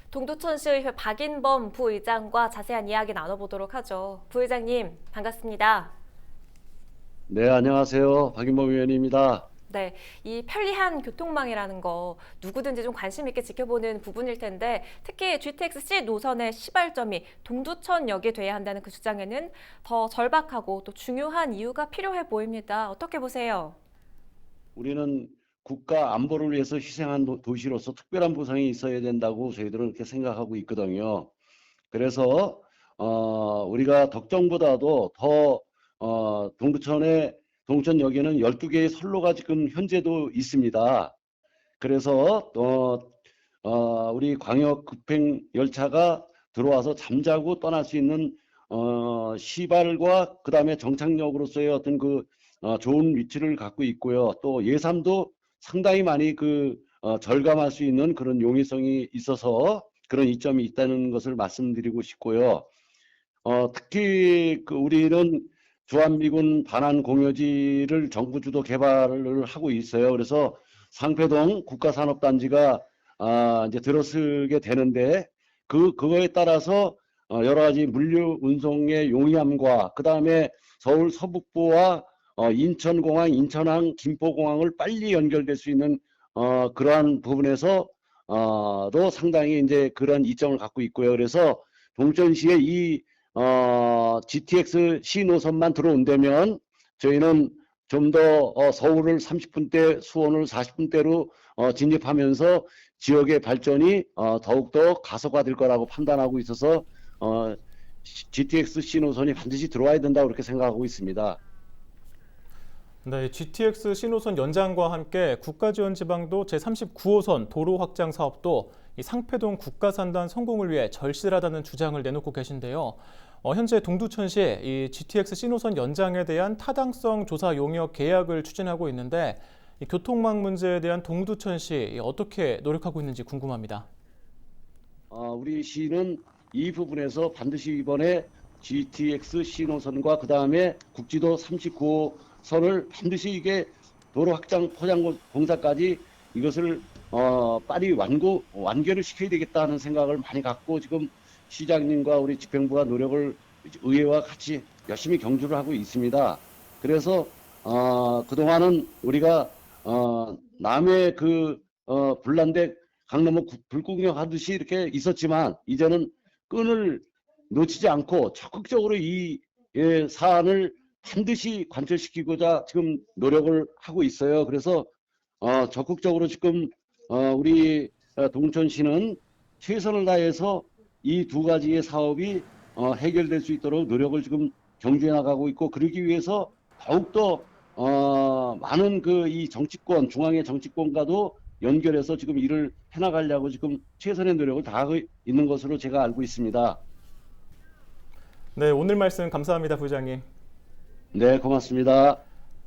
동두천시의회 박인범 부의장과 자세한 이야기 나눠보도록 하죠. 부의장님, 반갑습니다. 네, 안녕하세요. 박인범 의원입니다. 네, 이 편리한 교통망이라는 거 누구든지 좀 관심 있게 지켜보는 부분일 텐데 특히 GTX-C 노선의 시발점이 동두천역이 돼야 한다는 그 주장에는 더 절박하고 또 중요한 이유가 필요해 보입니다. 어떻게 보세요? 우리는 국가 안보를 위해서 희생한 도- 도시로서 특별한 보상이 있어야 된다고 저희들은 그렇게 생각하고 있거든요. 그래서 어, 우리가 덕정보다도 더 어, 동두천에 동천역에는 12개의 선로가 지금 현재도 있습니다. 그래서 어, 어, 우리 광역 급행 열차가 들어와서 잠자고 떠날 수 있는 어, 시발과 그 다음에 정착역으로서의 어떤 그 어, 좋은 위치를 갖고 있고요. 또 예산도 상당히 많이 그 어, 절감할 수 있는 그런 용이성이 있어서 그런 이점이 있다는 것을 말씀드리고 싶고요. 어, 특히 그 우리는 주한미군 반환 공여지를 정부 주도 개발을 하고 있어요. 그래서 상패동 국가산업단지가 아, 이제 들어서게 되는데 그 그거에 따라서 어, 여러 가지 물류 운송의 용이함과 그 다음에 서울 서북부와 어, 인천공항, 인천항, 김포공항을 빨리 연결될 수 있는 어, 그러한 부분에서 어, 도 상당히 이제 그런 이점을 갖고 있고요. 그래서 동천시에 이 어, GTX C 노선만 들어온다면 저희는 좀 더 어, 서울을 30분대, 수원을 40분대로 어, 진입하면서 지역의 발전이 어, 더욱더 가속화될 거라고 판단하고 있어서 어, GTX C 노선이 반드시 들어와야 된다고 그렇게 생각하고 있습니다. 네, GTX 신호선 연장과 함께 국가지원 지방도 제39호선 도로 확장 사업도 이 상패동 국가산단 성공을 위해 절실하다는 주장을 내놓고 계신데요. 어, 현재 동두천시 이 GTX 신호선 연장에 대한 타당성 조사 용역 계약을 추진하고 있는데 이 교통망 문제에 대한 동두천시 이 어떻게 노력하고 있는지 궁금합니다. 어, 우리 시는 이 부분에서 반드시 이번에 GTX 신호선과 그 다음에 국지도 39호선을 반드시 이게 도로 확장 포장 공사까지 이것을 어, 빨리 완고 완결을 시켜야 되겠다 하는 생각을 많이 갖고 지금 시장님과 우리 집행부가 노력을 의회와 같이 열심히 경주를 하고 있습니다. 그래서 어, 그동안은 우리가 어, 남의 그 어, 불난데 강남은 구- 불구경 하듯이 이렇게 있었지만 이제는 끈을 놓치지 않고 적극적으로 이 예, 사안을 반드시 관철시키고자 지금 노력을 하고 있어요. 그래서 어, 적극적으로 지금 어, 우리 어, 동천시는 최선을 다해서 이 두 가지의 사업이 어, 해결될 수 있도록 노력을 지금 경주해 나가고 있고 그러기 위해서 더욱더 어, 많은 그 이 정치권 중앙의 정치권과도 연결해서 지금 일을 해나가려고 지금 최선의 노력을 다하고 있는 것으로 제가 알고 있습니다. 네, 오늘 말씀 감사합니다, 부장님. 네, 고맙습니다.